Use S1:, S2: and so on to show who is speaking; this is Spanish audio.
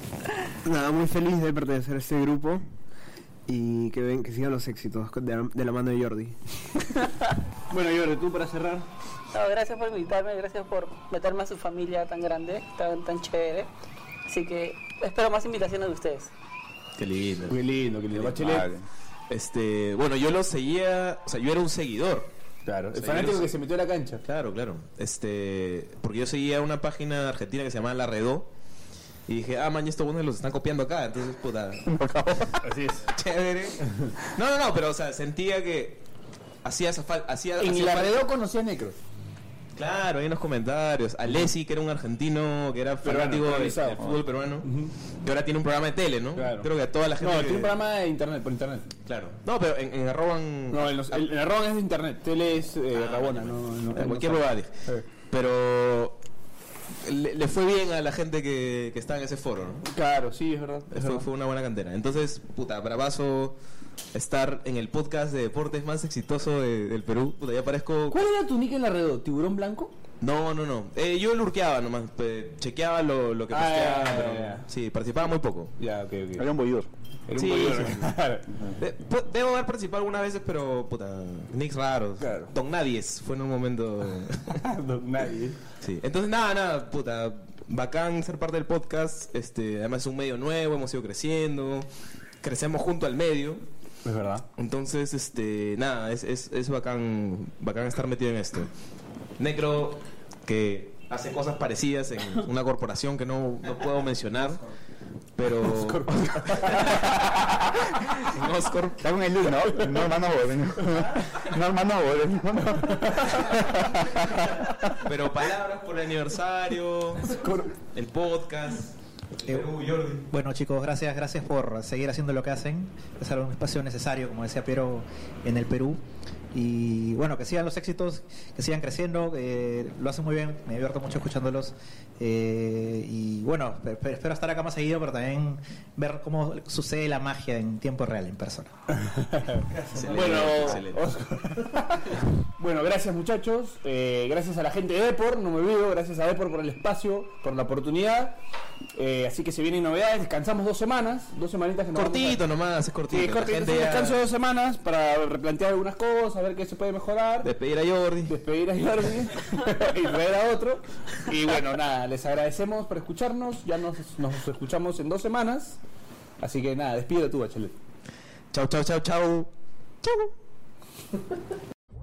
S1: Nada, muy feliz de pertenecer a este grupo y que ven que sigan los éxitos con- de la, de la mano de Jordi.
S2: Bueno, Jordi, tú para cerrar.
S3: No, gracias por invitarme, gracias por meterme a su familia tan grande, tan, tan chévere. Así que espero más invitaciones de ustedes.
S4: Qué lindo.
S2: Qué lindo, qué lindo.
S3: Bachelet.
S4: Este, bueno, yo lo seguía, o sea, yo era un seguidor.
S2: Claro,
S4: el
S2: fanático que se metió a la cancha.
S4: Claro, claro. Este, porque yo seguía una página argentina que se llamaba La Redó. Y dije, ah, man, estos buenos los están copiando acá. Entonces, puta.
S2: Así es.
S4: Chévere. No, no, no, pero, o sea, sentía que hacía esa falta. Hacía,
S2: En
S4: hacía
S2: la
S4: falta-
S2: Redó conocí a Necro.
S4: Claro, ahí en los comentarios. Alessi, que era un argentino, que era
S2: Peruano,
S4: fanático del,
S2: naturalizado.
S4: del fútbol peruano, que ahora tiene un programa de tele, ¿no? Creo que a toda la gente.
S2: No,
S4: que-
S2: tiene un programa de internet, por internet.
S4: Claro. No, pero en, en arroban.
S2: No, en, los- el- en arroban es de internet. Tele es eh, Rabona, no, no-
S4: En
S2: no
S4: cualquier
S2: sabe.
S4: lugar. dije. Pero le, le fue bien a la gente que, que estaba en ese foro, ¿no?
S2: Claro, sí, es verdad. es
S4: Fue,
S2: verdad.
S4: fue una buena cantera. Entonces, puta, bravazo estar en el podcast de deportes más exitoso de- del Perú. Puta, ya parezco...
S2: ¿Cuál era tu nick en la red? ¿Tiburón blanco?
S4: No, no, no. Eh, yo lurqueaba nomás. pe- chequeaba lo, lo que
S2: Ah,
S4: posteaban,
S2: ya, ya,
S4: pero
S2: ya, ya.
S4: Sí, participaba muy poco.
S2: Ya, ok, ok.
S5: Era un boidor.
S4: Era un
S2: Sí,
S4: boidor.
S2: sí.
S4: De- pu- debo haber participado algunas veces, pero puta, nicks raros. Don Nadies fue en un momento.
S2: Don Nadies.
S4: Sí. Entonces, nada, nada, puta. Bacán ser parte del podcast. Este, además, es un medio nuevo, hemos ido creciendo. Crecemos junto al medio.
S2: Es verdad.
S4: Entonces, este, nada, es, es, es bacán, bacán estar metido en esto. Necro, que hace cosas parecidas en una corporación que no, no puedo mencionar, pero... Oscorp.
S5: Está con el look, ¿no? No, hermano, Boden. No, hermano, Boden.
S4: Pero palabras por el aniversario, el podcast. Perú, Jordi.
S6: Bueno chicos, gracias, gracias por seguir haciendo lo que hacen. Es algo- un espacio necesario, como decía Piero, en el Perú. Y bueno, que sigan los éxitos, que sigan creciendo, eh, lo hacen muy bien, me divierto mucho escuchándolos. Eh, y bueno, pe- pe- espero estar acá más seguido, pero también ver cómo sucede la magia en tiempo real, en persona.
S2: bueno,
S6: Excelente.
S2: Oscar. bueno, gracias muchachos. Eh, gracias a la gente de Depor, no me olvido. Gracias a Depor por el espacio, por la oportunidad. Eh, así que se vienen novedades. Descansamos dos semanas. Dos semanitas que nos vamos
S4: Cortito
S2: a-
S4: nomás, es cortito.
S2: Sí, es cortito.
S4: La gente
S2: Entonces,
S4: ya-
S2: descanso de dos semanas para replantear algunas cosas, ver qué se puede mejorar.
S4: Despedir a Jordi.
S2: Despedir a Jordi. y traer a otro. Y bueno, nada, les agradecemos por escucharnos. Ya nos, nos escuchamos en dos semanas. Así que nada, despido tú, Bachelet.
S4: Chau, chau, chau, chau.